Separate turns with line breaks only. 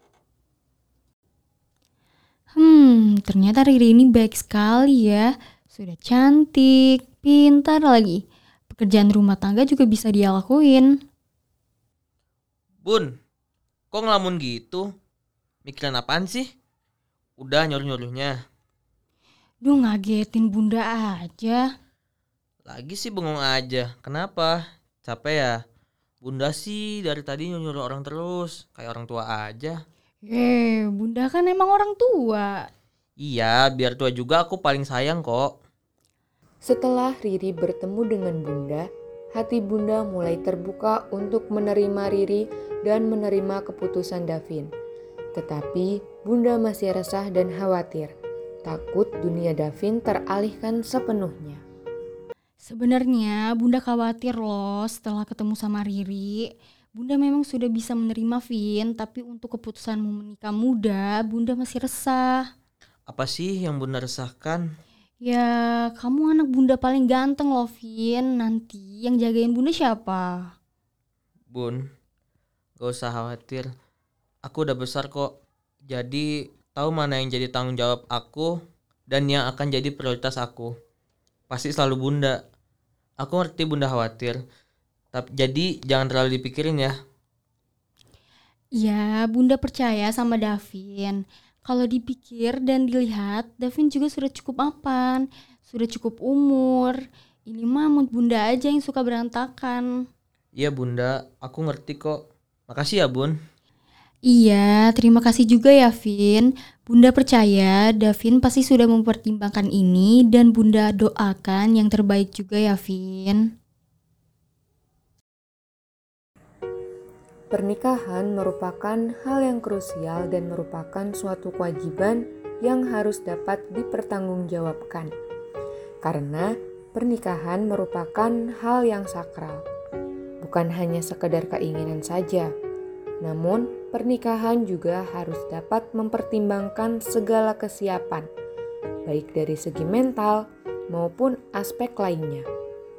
Hmm, ternyata Riri ini baik sekali ya. Sudah cantik, pintar lagi. Pekerjaan rumah tangga juga bisa dia lakuin.
Bun, kok ngelamun gitu? Mikiran apaan sih? Udah nyuruh-nyuruhnya.
Duh ngagetin bunda aja.
Lagi sih bengong aja. Kenapa? Capek ya? Bunda sih dari tadi nyuruh orang terus. Kayak orang tua aja.
Eh, bunda kan emang orang tua.
Iya, biar tua juga aku paling sayang kok.
Setelah Riri bertemu dengan Bunda, hati Bunda mulai terbuka untuk menerima Riri dan menerima keputusan Davin. Tetapi Bunda masih resah dan khawatir takut dunia Davin teralihkan sepenuhnya.
Sebenarnya Bunda khawatir loh setelah ketemu sama Riri. Bunda memang sudah bisa menerima Vin, tapi untuk keputusanmu menikah muda, Bunda masih resah.
Apa sih yang Bunda resahkan?
Ya, kamu anak Bunda paling ganteng loh, Vin. Nanti yang jagain Bunda siapa?
Bun, gak usah khawatir. Aku udah besar kok. Jadi tahu mana yang jadi tanggung jawab aku dan yang akan jadi prioritas aku. Pasti selalu bunda. Aku ngerti bunda khawatir. Tapi jadi jangan terlalu dipikirin ya.
Ya, bunda percaya sama Davin. Kalau dipikir dan dilihat, Davin juga sudah cukup mapan, sudah cukup umur. Ini mah mood bunda aja yang suka berantakan.
Iya bunda, aku ngerti kok. Makasih ya bun.
Iya, terima kasih juga ya Vin. Bunda percaya Davin pasti sudah mempertimbangkan ini dan Bunda doakan yang terbaik juga ya Vin.
Pernikahan merupakan hal yang krusial dan merupakan suatu kewajiban yang harus dapat dipertanggungjawabkan. Karena pernikahan merupakan hal yang sakral, bukan hanya sekedar keinginan saja namun, pernikahan juga harus dapat mempertimbangkan segala kesiapan, baik dari segi mental maupun aspek lainnya.